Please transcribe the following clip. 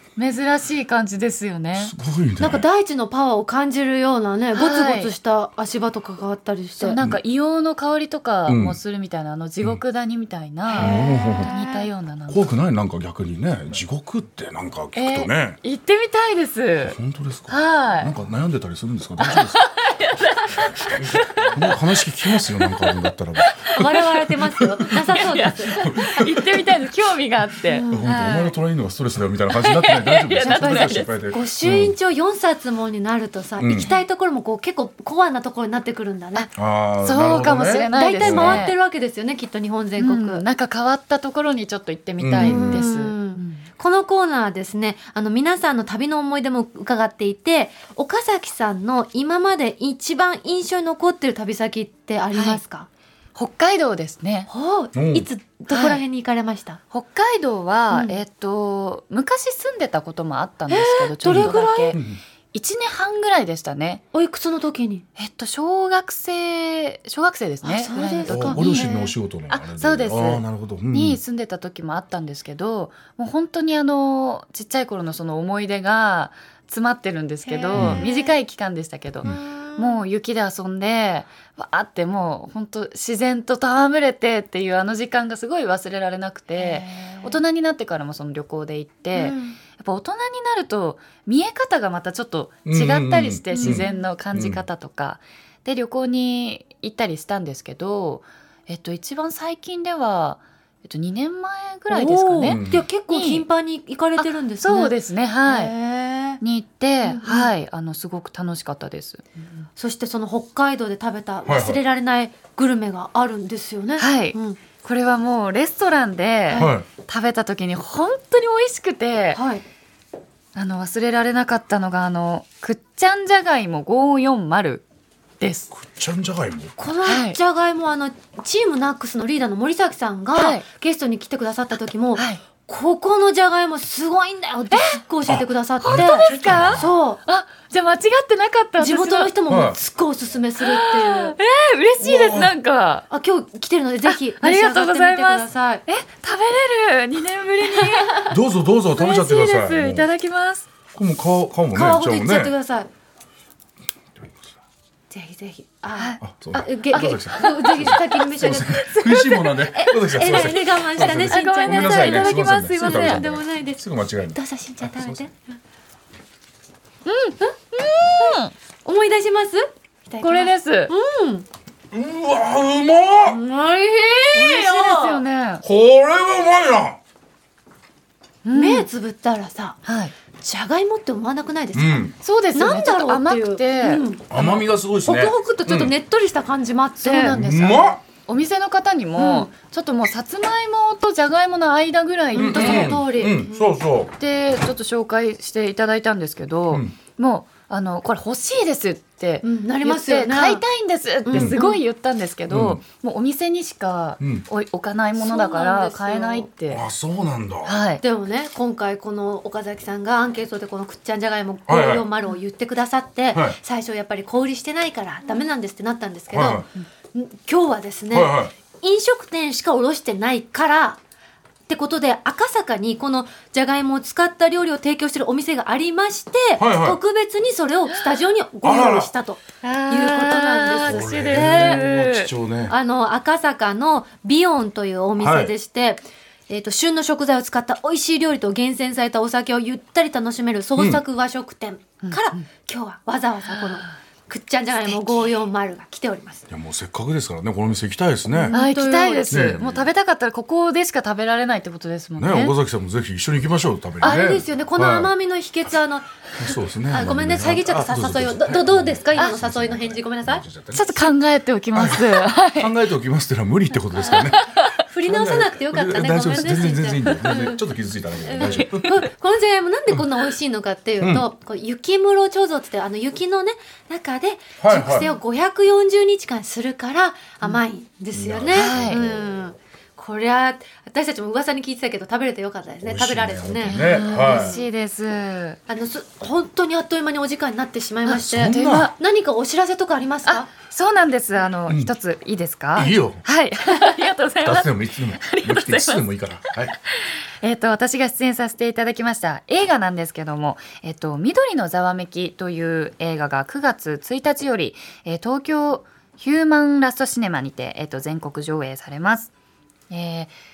珍しい感じですよね。すごいね なんか大地のパワーを感じるようなねゴツはいゴツした足場とかがあったりして。そうなんか硫黄の香りとかうんもするみたいな、あの地獄谷みたいうんな、似たようななんか怖くないなんか逆にね地獄ってなんか聞くとね、行ってみたいです。本当ですか、はいなんか悩んでたりするんですか大丈夫です かこ の話聞きますよなんかあるんだったらば笑われてますよ。なさそうです。 行ってみたいです。興味があって。本当お前のは捉えるのがストレスだよみたいな感じになってない大丈夫いですやいやそんななって心配で御朱印帳4冊もになるとさ、うん行きたいところもこう結構コアなところになってくるんだね。あいーそうかもしれなるない大です体ね。回ってるわけですよね、きっと日本全国。うんなんか変わったところにちょっと行ってみたいです。うんうんこのコーナーはですね、あの皆さんの旅の思い出も伺っていて、岡崎さんの今まで一番印象に残ってる旅先ってありますか、北海道ですねほううんいつどこら辺に行かれました、北海道は、うんえっと昔住んでたこともあったんですけど、ちょっどとれぐらだいけ1うん年半ぐらいでしたねおいくつの時にえっと小学生小学生ですあねそうぐらいのです時かあにご両親のお仕事のあれそうですあーなるほど、うんに住んでた時もあったんですけど、もう本当にあのちっちゃい頃のその思い出が詰まってるんですけへどー短い期間でしたけど、もう雪で遊んでわーってもう本当自然と戯れてっていうあの時間がすごい忘れられなくて大人になってからもその旅行で行って、やっぱ大人になると見え方がまたちょっと違ったりして、うんうんうん自然の感じ方とか、で旅行に行ったりしたんですけど、えっと、一番最近では、えっと、2年前ぐらいですかね。いや結構頻繁に行かれてるんですね。そうですねはい、はい。に行って、うんうんはいあのすごく楽しかったです。そしてその北海道で食べたいはい忘れられないグルメがあるんですよね。はいうんこれはもうレストランでは食べた時に本当に美味しくて、はい。あの忘れられなかったのがあのくっちゃんじゃがいも540です。い、ちゃんじゃがいもこのはいじゃがいもあのチームナックスのリーダーの森崎さんがはいゲストに来てくださった時も、はい。ここのじゃがいもすごいんだよってすっごい教えてくださって。本当ですかそう。あじゃあ間違ってなかった。地元の人もはいもうすっごいおすすめするっていう。え嬉しいですなんか。あ今日来てるのでぜひああ召りし上がとうごがってみざていくますださい。え食べれる2年 ぶりにどうぞどうぞ食べち嬉ゃっしてくだいさいです。いただきます。もう顔顔もね皮ごといっちゃってくねださい。ぜひぜひ。ああそうあ、げ、げ、岡ぜ崎さんひ先に召し上がって。食いしいもので岡崎さんすえいまらせいんね我慢したね、すしいんちゃん。ごめあごめんんなさいねなさいいただきますすいませすいませんんでもないですすぐ間違えないどうぞしんちゃん食べて。あすいませんうん。うん。思い出します。いただきますこれ。です。美味うわうまっおいしいしいでよ。すよね。これは目つぶったらさ、はい。じゃがいもって思わなくないですうまいか。なうんそうですよなね。んちょだっろとうっ甘ていうくて、うん甘みがすごいですホクねホクとちょっとねっとりした感じもあって。そうなんうでんすうよ。まっお店の方にも、うんちょっともうさつまいもとじゃがいもの間ぐらいで、んとその通りうんうんそうそうでちょっと紹介していただいたんですけど、うんもうあのこれ欲しいですってう言って、んなりますよね買いたいんですってすごい言ったんですけうんど、もうお店にしかうん置い置かないものだかそうなんらですよ買えないって、あそうなんだはい、でもね今回この岡崎さんがアンケートでこのくっちゃんじゃがいもはいはい540を言ってくださって、はい最初やっぱり小売りしてないからダメなんですってなったんですけど、はん今日はですね、はいは飲食店しか卸してないからってことで赤坂にこのじゃがいもを使った料理を提供してるお店がありまして、はいはい特別にそれをスタジオにご用意したと。いうことなんですこ嬉しいれでもす貴。重 ねあの赤坂のビヨンというおは店いでして、えー、と旬の食材を使った美味しい料理と厳選されたお酒をゆったり楽しめる創作和食店から、今日はわざわざこのくっちゃんじゃがいも540が来ておりますい。やもうせっかくですからねこの店行きたいですねあ行きたいでねす、もう食べたかったらここでしか食べられないってことですもんねね。岡崎さんもぜひ一緒に行きましょう食べにねあれですよねこの甘みみの秘訣、あのそうですねあごめんね遮っちゃったあどうぞ誘いをどどうぞどどうですか今の誘いの返事ごめんなさいちょっと考えておきます。はい考えておきますってのは無理ってことで すからね。振り直さなくてよかったね大ご丈夫めでんす。ね全し然ん全ちゃ然んいいんで全然ちょっと傷ついただけで大丈夫。 ここのじゃがいもなんでこんな美味しいのかっていうと、こう雪室貯蔵っつってあの雪のね中ではいはい熟成を540日間するから甘いんですよね。はいうんこりゃ私たちも噂に聞いてたけど食べれてよかったですね食べられてね美味しいね嬉はしいです。あのす本当にあっという間にお時間になってしまいましあてそんな何かお知らせとかありますかあ、そうなんです。あの、一ついいですか。い。いいよ。はい、 ありがとうござい二まつすで。も一つでがとも、うございま抜すきて一つでもいいから。はい。えっ、と、私が出演させていただきました映画なんですけども、えっ、と、緑のざわめきという映画が9月1日より、えー東京ヒューマンラストシネマにて、えっ、と、全国上映されます。えー